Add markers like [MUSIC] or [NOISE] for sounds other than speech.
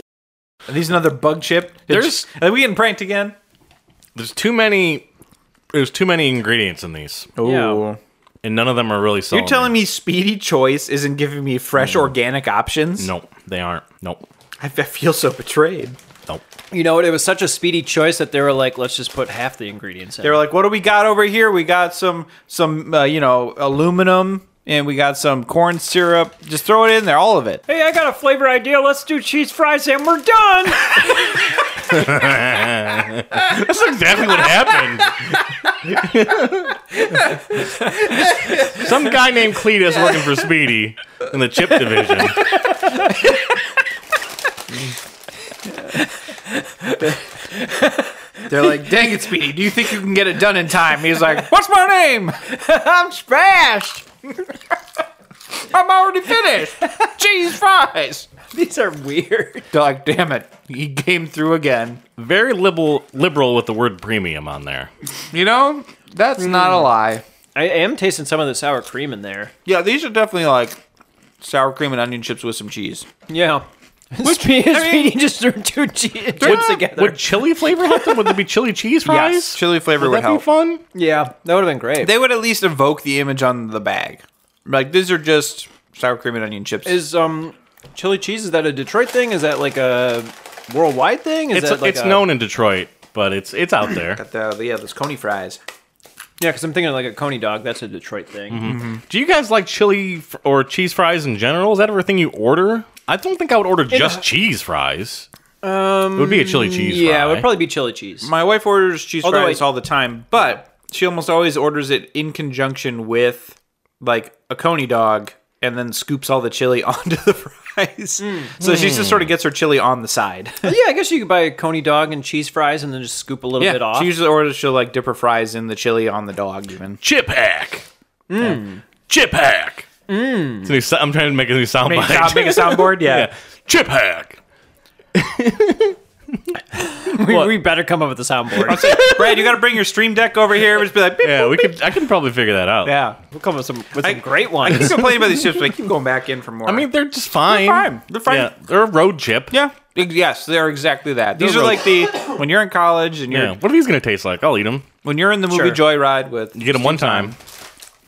these another bug chip? There's- It's- are we getting pranked again? There's too many there's too many ingredients in these. Ooh. Yeah. And none of them are really solid. You're telling me Speedy Choice isn't giving me fresh organic options? Nope, they aren't. Nope. I, I feel so betrayed. Nope. [LAUGHS] You know what? It was such a speedy choice that they were like, let's just put half the ingredients in. They were like, "What do we got over here? We got some some uh, you know aluminum and we got some corn syrup. Just throw it in there, all of it. Hey, I got a flavor idea. Let's do cheese fries and we're done. [LAUGHS] That's exactly what happened. Some guy named Cletus working for Speedy in the chip division. They're like, "Dang it, Speedy! Do you think you can get it done in time?" He's like, "What's my name? [LAUGHS] I'm smashed. [LAUGHS] I'm already finished. Cheese fries." These are weird. They're like, "Damn it! He came through again." Very liberal, liberal with the word premium on there. You know, that's not a lie. I am tasting some of the sour cream in there. Yeah, these are definitely like sour cream and onion chips with some cheese. [LAUGHS] Yeah. Which Speedy, Speedy just threw two cheese chips together. Would chili flavor help them? Would there be chili cheese fries? chili flavor would, would that help. be fun? yeah, that would have been great. They would at least evoke the image on the bag. Like these are just sour cream and onion chips. is um chili cheese is that a Detroit thing? Is that like a worldwide thing? Is It's that like it's a- known in Detroit, but it's it's out there. Got the uh, yeah, those coney fries. Yeah, because I'm thinking like a Coney dog. That's a Detroit thing. Do you guys like chili f- or cheese fries in general? Is that ever a thing you order? I don't think I would order just cheese fries. Um, it would be a chili cheese. Yeah, it fry. would probably be chili cheese. My wife orders cheese Although fries I- all the time, but she almost always orders it in conjunction with like a coney dog and then scoops all the chili [LAUGHS] onto the fries. So she just sort of gets her chili on the side. Well, yeah, I guess you could buy a Coney dog and cheese fries and then just scoop a little bit off. [LAUGHS] She usually orders she'll like dip her fries in the chili on the dog even. chip hack. Mm. Chip hack. It's a new, so- I'm trying to make a new sound Make, bite. sound, [LAUGHS] make a soundboard, yeah. [LAUGHS] Yeah. Chip hack. [LAUGHS] we, we better come up with a soundboard. Brad, you gotta bring your stream deck over here. Just be like, [LAUGHS] beep, Yeah, we could. I can probably figure that out. yeah. [LAUGHS] we'll come up with some with some I- great I keep ones. complaining about these chips, but I keep going back in for more. I mean, they're just fine. They're fine. They're fine. Yeah, they're a road chip. yeah, ex- yes, they are exactly that. These They're road- are like the when you're in college and you're Yeah. What are these gonna taste like? I'll eat them. when you're in the movie Joyride with You get them one time.